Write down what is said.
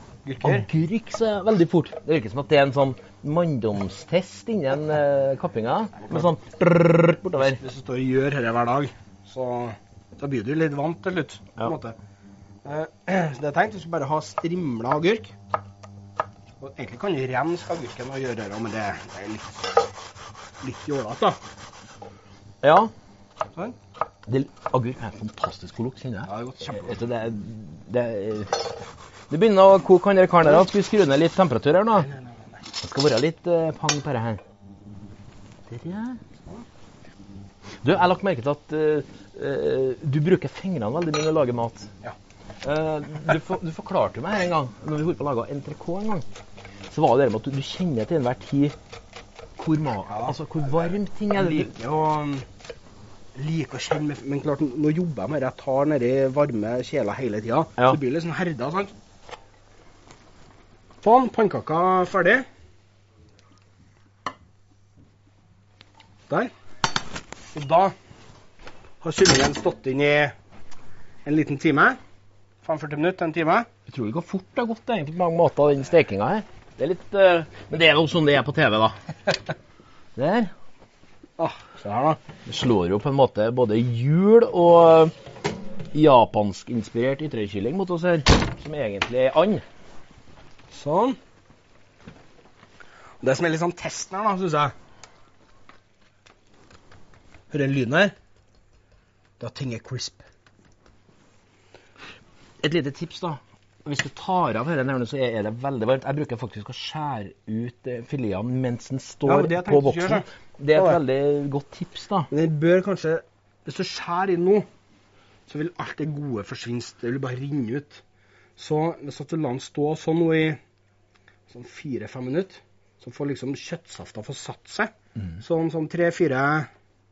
Gurker. agurk så jeg veldig fort. Det virker som at det er en sånn manndomstest innen eh, kappinga. Med sånn brrrr bortover. Hvis du står og gjør dette hver dag, så da blir du litt vant til slutt. på Ja. en måte. Eh, Så det er tenkt, du skal bare ha strimla agurk. Og egentlig kan du renske agurken og gjøre det, men det det er litt, litt jålete, da. Ja. Sånn. Det, agurk er en fantastisk god lukt, kjenner jeg. Ja, det er godt. Kjempegodt. Vet du, det, er- det, er- det begynner å koke han der karen der. Skal vi skru ned litt temperatur her nå? Det skal være litt eh, pang på det her. Der, ja. Du, jeg har lagt merke til at eh, eh, du bruker fingrene veldig mye når du lager mat. Ja. Eh, du, for, du forklarte meg her en gang, når vi holdt på å lage NTRK en gang, så var det det med at du, du kjenner til enhver tid hvor, ma Ja. altså, hvor varm ting er. Jeg liker å liker å kjenne med, Men klart, nå jobber jeg med det. Jeg tar nedi varme kjeler hele tida. Ja. Så det blir litt sånn herda, sant. Sånn. Pannekaka ferdig. Der. Og da har kyllingen stått inn i en liten time. 45 minutter, en time. Utrolig hvor fort det har gått egentlig, på mange måter, den stekinga her. Det er litt, eh, men det er jo sånn det er på TV, da. Der. Ah, se her, da. Det slår jo på en måte både jul og japanskinspirert ytterkylling mot oss her, som egentlig er and. Sånn. Det som er litt sånn testen her, da, syns jeg Hører den lyden her? Da ting er crisp. Et lite tips, da. Hvis du tar av dette, så er det veldig varmt. Jeg bruker faktisk å skjære ut eh, filetene mens den Ja, står men det jeg på tenkte å gjøre, boksen. Det er et Ja. veldig godt tips, da. Men den bør kanskje Hvis du skjærer inn nå, så vil alt det gode forsvinne. Det vil bare renne ut. Så hvis at du lar den stå sånn nå i sånn fire-fem minutter, så får liksom kjøttsafta få satt seg. Så om sånn tre-fire